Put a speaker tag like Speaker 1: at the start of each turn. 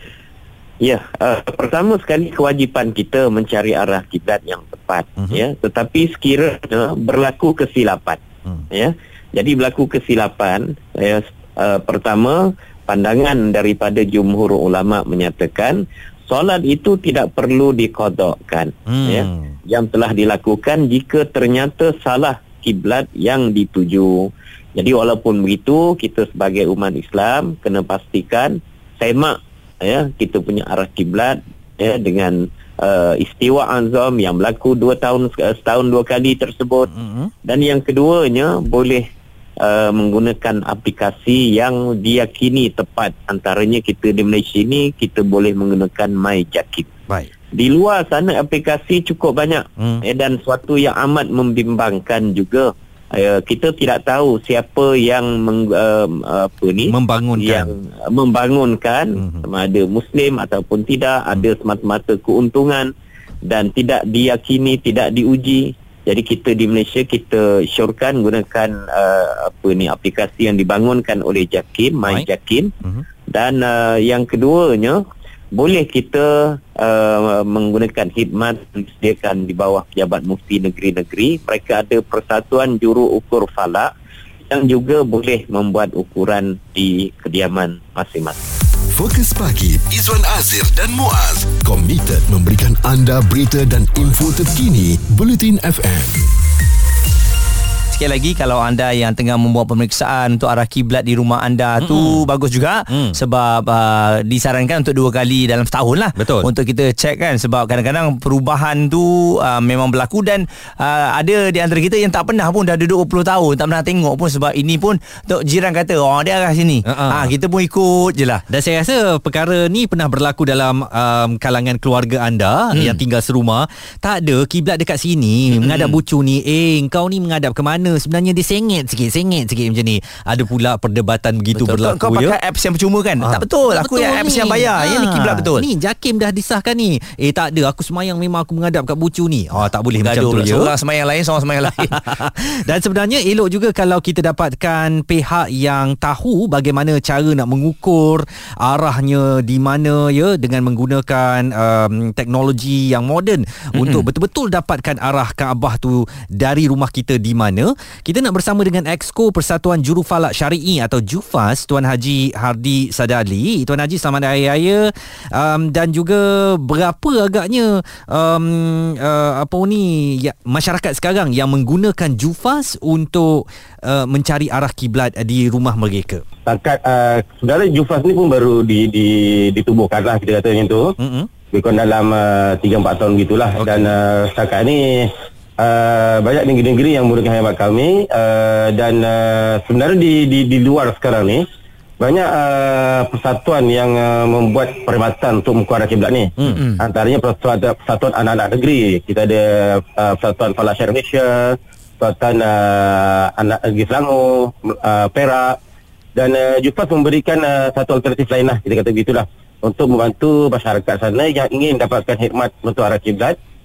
Speaker 1: Ya, uh, pertama sekali kewajipan kita mencari arah kiblat yang tepat uh-huh. ya, tetapi sekiranya berlaku kesilapan uh-huh. ya jadi berlaku kesilapan ya, uh, pertama pandangan daripada jumhur ulama menyatakan solat itu tidak perlu dikodokkan hmm. ya yang telah dilakukan jika ternyata salah kiblat yang dituju. Jadi walaupun begitu kita sebagai umat Islam kena pastikan semak ya kita punya arah kiblat ya dengan uh, istiwa azam yang berlaku dua tahun setahun dua kali tersebut mm-hmm. dan yang keduanya boleh uh, menggunakan aplikasi yang diyakini tepat antaranya kita di Malaysia ini kita boleh menggunakan MyJakib. Baik. Di luar sana aplikasi cukup banyak hmm. eh, dan suatu yang amat membimbangkan juga uh, kita tidak tahu siapa yang meng, uh, apa ni
Speaker 2: membangunkan
Speaker 1: yang membangunkan hmm. sama ada muslim ataupun tidak hmm. ada semata-mata keuntungan dan tidak diyakini tidak diuji jadi kita di Malaysia kita syorkan gunakan uh, apa ni aplikasi yang dibangunkan oleh Jakim, My Jakim. Uh-huh. Dan uh, yang keduanya boleh kita uh, menggunakan khidmat yang disediakan di bawah pejabat mufti negeri-negeri. Mereka ada persatuan juru ukur falak yang juga boleh membuat ukuran di kediaman masing-masing.
Speaker 3: Fokus pagi Izwan Azir dan Muaz. Komited memberikan anda berita dan info terkini Bulletin FM
Speaker 4: sekali lagi kalau anda yang tengah membuat pemeriksaan untuk arah kiblat di rumah anda mm-hmm. tu bagus juga mm. sebab uh, disarankan untuk dua kali dalam setahun lah
Speaker 2: Betul.
Speaker 4: untuk kita cek kan sebab kadang-kadang perubahan tu uh, memang berlaku dan uh, ada di antara kita yang tak pernah pun dah duduk 20 tahun tak pernah tengok pun sebab ini pun untuk jiran kata oh dia arah sini uh-uh. ha, kita pun ikut je lah
Speaker 2: dan saya rasa perkara ni pernah berlaku dalam um, kalangan keluarga anda mm. yang tinggal serumah tak ada kiblat dekat sini mm. menghadap bucu ni eh kau ni menghadap ke mana sebenarnya dia sengit sikit sengit sikit macam ni. Ada pula perdebatan begitu betul. berlaku
Speaker 4: kau, kau pakai apps yang percuma kan? Ha. tak betul. Aku betul yang apps yang bayar. Ha. yang ni kiblat betul.
Speaker 2: Ni Jakim dah disahkan ni. Eh tak ada. Aku semayang memang aku menghadap kat bucu ni. Ah tak boleh Gaduh macam tu
Speaker 4: ya. Seorang semayang lain seorang semayang lain.
Speaker 2: Dan sebenarnya elok juga kalau kita dapatkan pihak yang tahu bagaimana cara nak mengukur arahnya di mana ya dengan menggunakan um, teknologi yang moden. Mm-hmm. untuk betul-betul dapatkan arah Kaabah tu dari rumah kita di mana kita nak bersama dengan Exco Persatuan Jurufalak Syari'i atau JUFAS Tuan Haji Hardi Sadali. Tuan Haji selamat hari raya um, dan juga berapa agaknya um, uh, apa ni ya, masyarakat sekarang yang menggunakan JUFAS untuk uh, mencari arah kiblat di rumah mereka.
Speaker 5: Takat uh, sebenarnya JUFAS ni pun baru di, di, ditubuhkan lah kita kata macam tu. Mm-hmm. Lebih dalam uh, 3-4 tahun gitulah okay. dan uh, setakat ni uh, banyak negeri-negeri yang menggunakan hemat kami uh, dan uh, sebenarnya di, di di luar sekarang ni banyak uh, persatuan yang uh, membuat perkhidmatan untuk mengukur kiblat ni. Mm-hmm. Antaranya persatuan, persatuan anak-anak negeri. Kita ada uh, persatuan Falah Syariah Malaysia, persatuan uh, anak negeri Selangor, uh, Perak dan uh, Jupas memberikan uh, satu alternatif lain lah kita kata begitulah untuk membantu masyarakat sana yang ingin dapatkan khidmat untuk arah kiblat